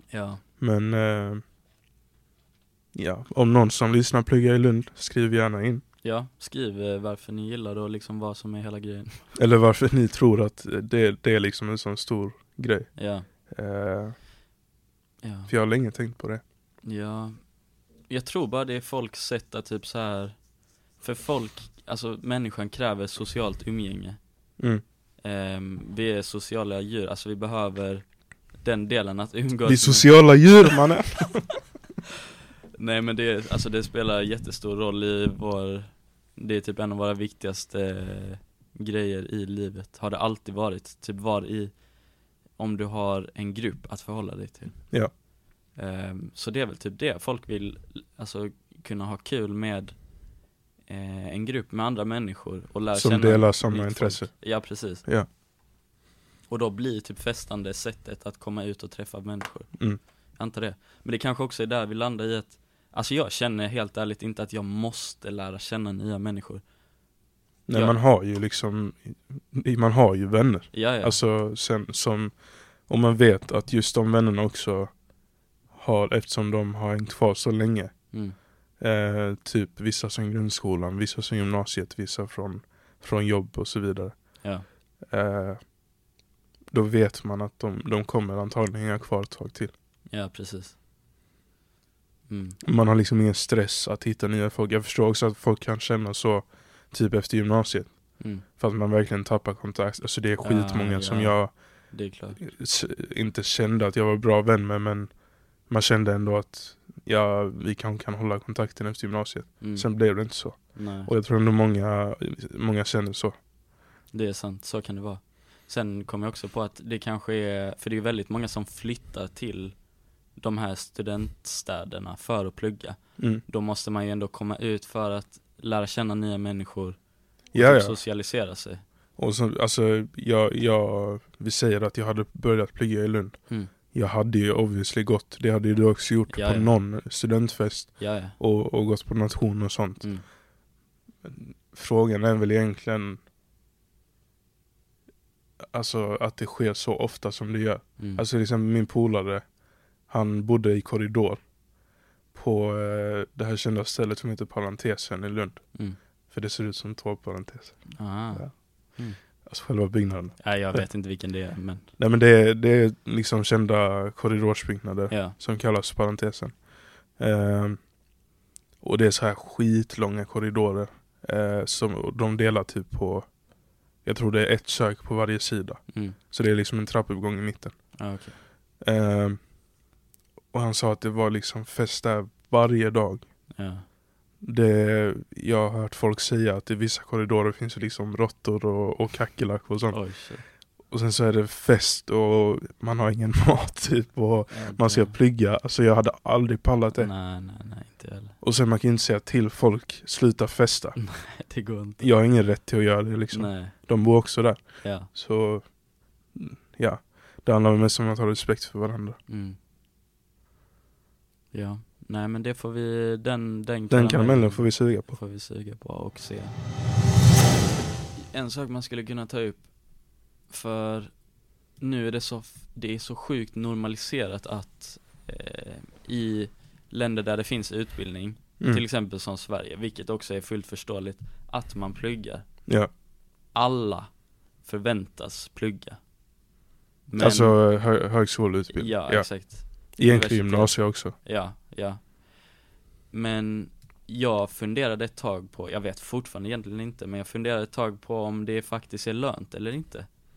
Ja. Men eh, ja, om någon som lyssnar pluggar i Lund, skriv gärna in. Ja, skriv eh, varför ni gillar det och liksom vad som är hela grejen. Eller varför ni tror att det, det är liksom en sån stor grej. Ja. Eh, Ja. för jag har länge tänkt på det. Ja, jag tror bara det är folks sätt att typ så här För folk, alltså människan kräver socialt umgänge Mm. Ehm, Vi är sociala djur, alltså vi behöver den delen att umgås Vi är med- sociala djur mannen! Nej men det, alltså det spelar jättestor roll i vår Det är typ en av våra viktigaste eh, grejer i livet, har det alltid varit. Typ var i, om du har en grupp att förhålla dig till. Ja. Ehm, så det är väl typ det, folk vill alltså kunna ha kul med eh, en grupp med andra människor och lära Som känna delar samma nytt folk. intresse. Ja, precis. Ja. Och då blir typ festande sättet att komma ut och träffa människor. Mm. Jag antar det. Men det kanske också är där vi landar i att, alltså jag känner helt ärligt inte att jag måste lära känna nya människor. Nej, Ja. man har ju liksom, man har ju vänner. Ja, ja. Alltså sen som, om man vet att just de vännerna också har, eftersom de har hängt kvar så länge. mm. Eh, typ vissa från grundskolan, vissa från gymnasiet, vissa från, från jobb och så vidare. ja. Eh, då vet man att de, de kommer antagligen hänga kvar ett tag till. Ja, precis. Mm. Man har liksom ingen stress att hitta nya folk. Jag förstår också att folk kan känna så typ efter gymnasiet. Mm. För att man verkligen tappar kontakt. Alltså det är Ja, skitmånga Ah, ja. som jag Det är klart. s- inte kände att jag var bra vän med men man kände ändå att ja, vi kan, kan hålla kontakten efter gymnasiet. Mm. Sen blev det inte så. Nej, Och jag tror ändå många, många känner så. det är sant. Så kan det vara. Sen kom jag också på att det kanske är, för det är ju väldigt många som flyttar till de här studentstäderna för att plugga. Mm. Då måste man ju ändå komma ut för att lära känna nya människor och Ja, ja. typ socialisera sig. Och så, alltså, jag, jag, vi säger att jag hade börjat plugga i Lund. Mm. Jag hade ju obviously gått, det hade ju du också gjort Ja, på ja. någon studentfest Ja, ja. och, och gått på nation och sånt. Mm. Frågan är väl egentligen Alltså att det sker så ofta som det gör. Mm. Alltså till exempel min polare, han bodde i korridor på eh, det här kända stället som heter Parentesen i Lund. Mm. För det ser ut som två parenteser. Aha. Ja. Ja. Alltså själva byggnaden. Nej, jag vet inte vilken det är, men Nej men det är, det är liksom kända korridorsbyggnader ja. som kallas parentesen. Ehm, och det är så här skitlånga korridorer. Eh, som och de delar typ på, jag tror det är ett kök på varje sida. Mm. Så det är liksom en trappuppgång i mitten. Ja, okej. Ehm, och han sa att det var liksom fest där varje dag. Ja. Det, jag har hört folk säga att i vissa korridorer finns det liksom råttor och, och kackerlackor och sånt. Oj, shit. Och sen så är det fest och man har ingen mat typ och Ja, man ska det- plugga. Alltså jag hade aldrig pallat det. Nej, nej, nej, inte jag heller. Och sen man kan inte säga till folk, sluta festa. Det går inte. Jag har ingen rätt till att göra det liksom. Mm. Nej, De bor också där. ja. Så mm, ja, det handlar väl mest om att ha respekt för varandra. Mm. Ja, nej men det får vi, den, den, Den karamellen får vi suga på. får vi suga på och se. En sak man skulle kunna ta upp, för nu är det så, f- det är så sjukt normaliserat att eh, i länder där det finns utbildning, till Mm. exempel som Sverige, vilket också är fullt förståeligt, att man pluggar. Ja. Alla förväntas plugga. Men- Alltså hö högskoleutbildning. ja, Typ. Ja. exakt. Egentligen universitet. gymnasiet också. Ja, ja. Men jag funderade ett tag på, jag vet fortfarande egentligen inte, men jag funderade ett tag på om det faktiskt är lönt eller inte.